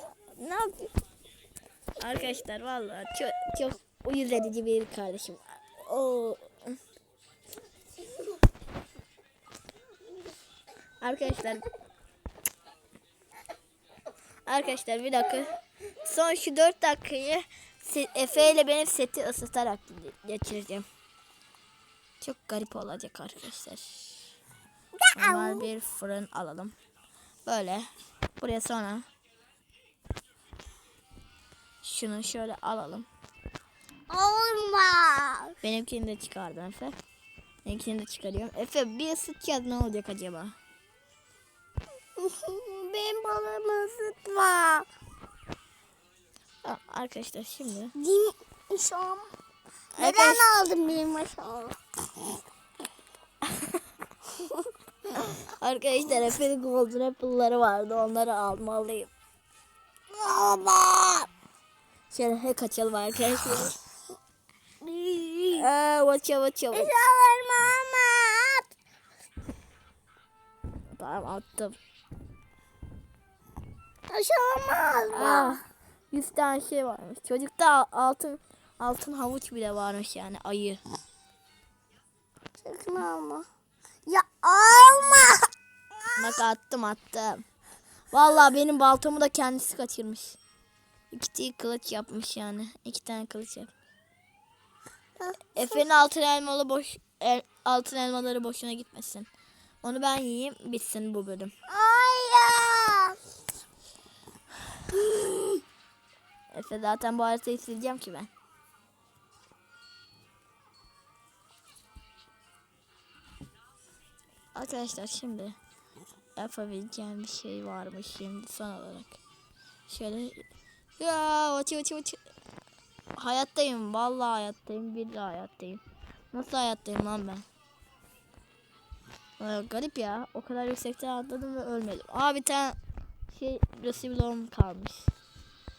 Ne yapıyorsun? Arkadaşlar vallahi çok çok uyuz edici bir kardeşim. Oo. Arkadaşlar Arkadaşlar bir dakika. Son şu 4 dakikayı Efe ile benim seti ısıtarak geçireceğim. Çok garip olacak arkadaşlar. Normal bir fırın alalım. Böyle. Buraya sonra şunu şöyle alalım. Olmaz. Benimkini de çıkardım Efe. Benimkini de çıkarıyorum. Efe bir ısıtacağız ne olacak acaba? Benim balığımı ısıtma. Arkadaşlar şimdi. Benim aşağım. Neden Arkadaş- aldın benim aşağımı? Arkadaşlar Efe'nin golden apple'ları vardı. Onları almalıyım. Baba. Şöyle hack açalım arkadaşlar. Aa. Eşyalarımı alma. At. Tamam attım. Aşağıma alma. Aa, 100 tane şey varmış. Çocukta al- altın altın havuç bile varmış yani ayı. Sakın alma. Ya alma. Bak attım attım. Vallahi benim baltamı da kendisi kaçırmış. İki tane kılıç yapmış yani. İki tane kılıç yap. Efe'nin altın elmalı boş el- altın elmaları boşuna gitmesin. Onu ben yiyeyim bitsin bu bölüm. Hayır. Efe zaten bu haritayı sileceğim ki ben. Arkadaşlar şimdi yapabileceğim bir şey varmış şimdi son olarak. Şöyle ya uçu uçu uçu. Hayattayım vallahi hayattayım bir hayattayım. Nasıl hayattayım lan ben? Ee, garip ya. O kadar yüksekten atladım ve ölmedim. Aa bir tane şey resibloğum kalmış.